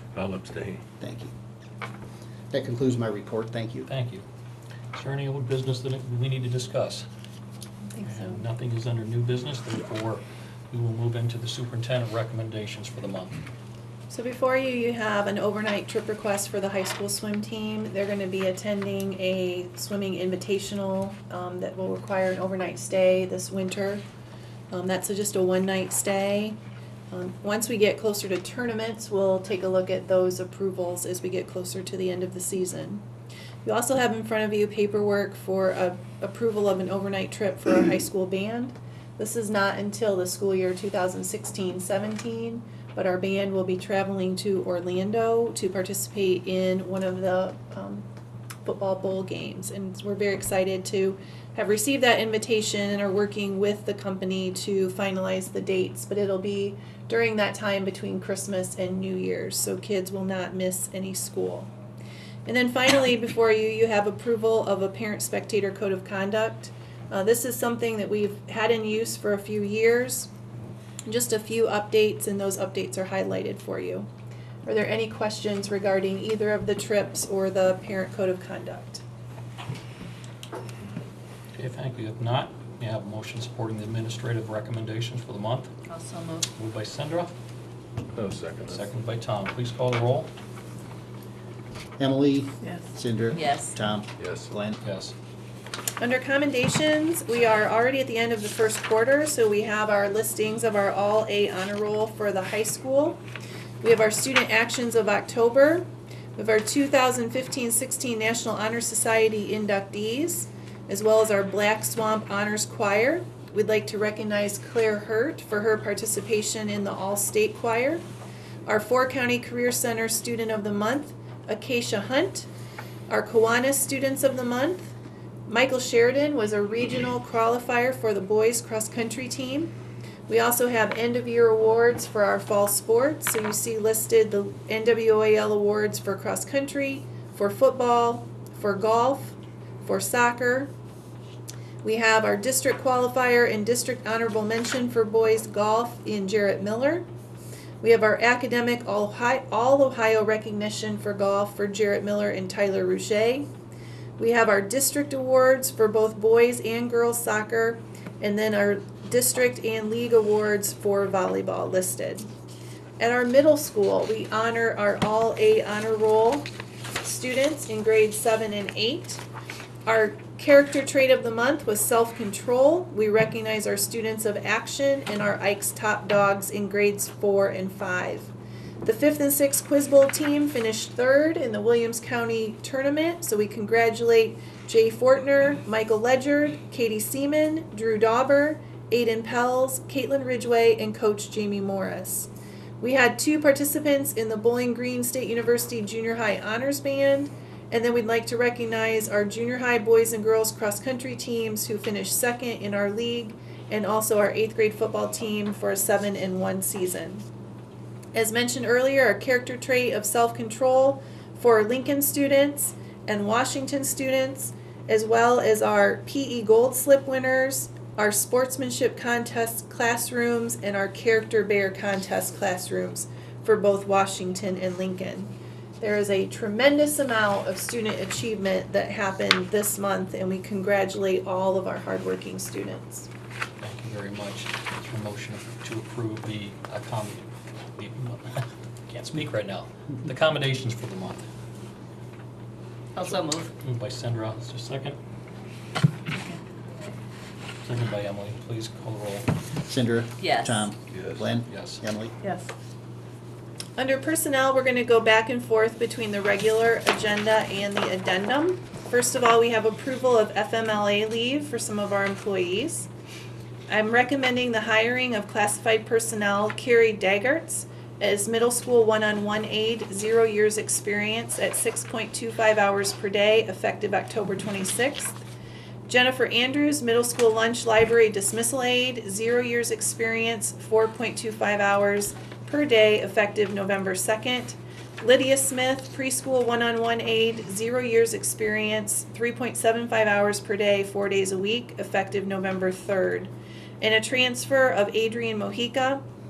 I'll abstain. thank you. That concludes my report. Thank you. Thank you. Is there any old business that we need to discuss? I think so. And nothing is under new business, therefore, we will move into the superintendent recommendations for the month. So before you, you have an overnight trip request for the high school swim team. They're gonna be attending a swimming invitational, um, that will require an overnight stay this winter. Um, that's a- just a one-night stay. Um, once we get closer to tournaments, we'll take a look at those approvals as we get closer to the end of the season. You also have in front of you paperwork for a approval of an overnight trip for our high school band. This is not until the school year 2016-17 but our band will be traveling to Orlando to participate in one of the um, football bowl games. And we're very excited to have received that invitation and are working with the company to finalize the dates. But it'll be during that time between Christmas and New Year's, so kids will not miss any school. And then finally, before you, you have approval of a parent spectator code of conduct. Uh, this is something that we've had in use for a few years just a few updates, and those updates are highlighted for you. Are there any questions regarding either of the trips or the parent code of conduct? Okay, thank you. If not, we have a motion supporting the administrative recommendations for the month. Also move. Moved by Sandra, No second. seconded by Tom. Please call the roll. Emily, Yes. Cindra. Yes. Tom, Yes. Glenn. Yes. Under commendations, we are already at the end of the first quarter, so we have our listings of our all A honor roll for the high school. We have our student actions of October. We have our 2015-16 National Honor Society inductees, as well as our Black Swamp Honors Choir. We'd like to recognize Claire Hurt for her participation in the All-State Choir. Our Four County Career Center Student of the Month, Acacia Hunt. Our Kiwanis Students of the Month, Michael Sheridan was a regional qualifier for the boys cross country team. We also have end of year awards for our fall sports. So you see listed the NWAL awards for cross country, for football, for golf, for soccer. We have our district qualifier and district honorable mention for boys golf in Jarrett Miller. We have our academic All Ohio, All Ohio recognition for golf for Jarrett Miller and Tyler Rouchet. We have our district awards for both boys and girls soccer, and then our district and league awards for volleyball listed. At our middle school, we honor our All A Honor Roll students in grades seven and eight. Our character trait of the month was self-control. We recognize our students of action and our Ike's Top Dogs in grades four and five. The fifth and sixth Quiz Bowl team finished third in the Williams County tournament, so we congratulate Jay Fortner, Michael Ledger, Katie Seaman, Drew Dauber, Aiden Pels, Caitlin Ridgway, and Coach Jamie Morris. We had two participants in the Bowling Green State University Junior High Honors Band, and then we'd like to recognize our junior high boys and girls cross country teams who finished second in our league, and also our eighth grade football team for a seven and one season. As mentioned earlier, a character trait of self control for Lincoln students and Washington students, as well as our PE Gold Slip winners, our sportsmanship contest classrooms, and our character bear contest classrooms for both Washington and Lincoln. There is a tremendous amount of student achievement that happened this month, and we congratulate all of our hardworking students. Thank you very much. Is there a motion to approve the accommod, the- can't speak right now, the accommodations for the month? Also move. Moved by Sandra, is there a second? Second by Emily, please call the roll. Cindra. Yes. Tom. Yes. Glenn. Yes. Emily. Yes. Under personnel, we're gonna go back and forth between the regular agenda and the addendum. First of all, we have approval of FMLA leave for some of our employees. I'm recommending the hiring of classified personnel Carrie Daggerts as middle school one-on-one aide, zero years experience at six point two five hours per day, effective October twenty-sixth. Jennifer Andrews, middle school lunch library dismissal aide, zero years experience, four point two five hours per day, effective November second. Lydia Smith, preschool one-on-one aide, zero years experience, three point seven five hours per day, four days a week, effective November third. And a transfer of Adrian Mojica,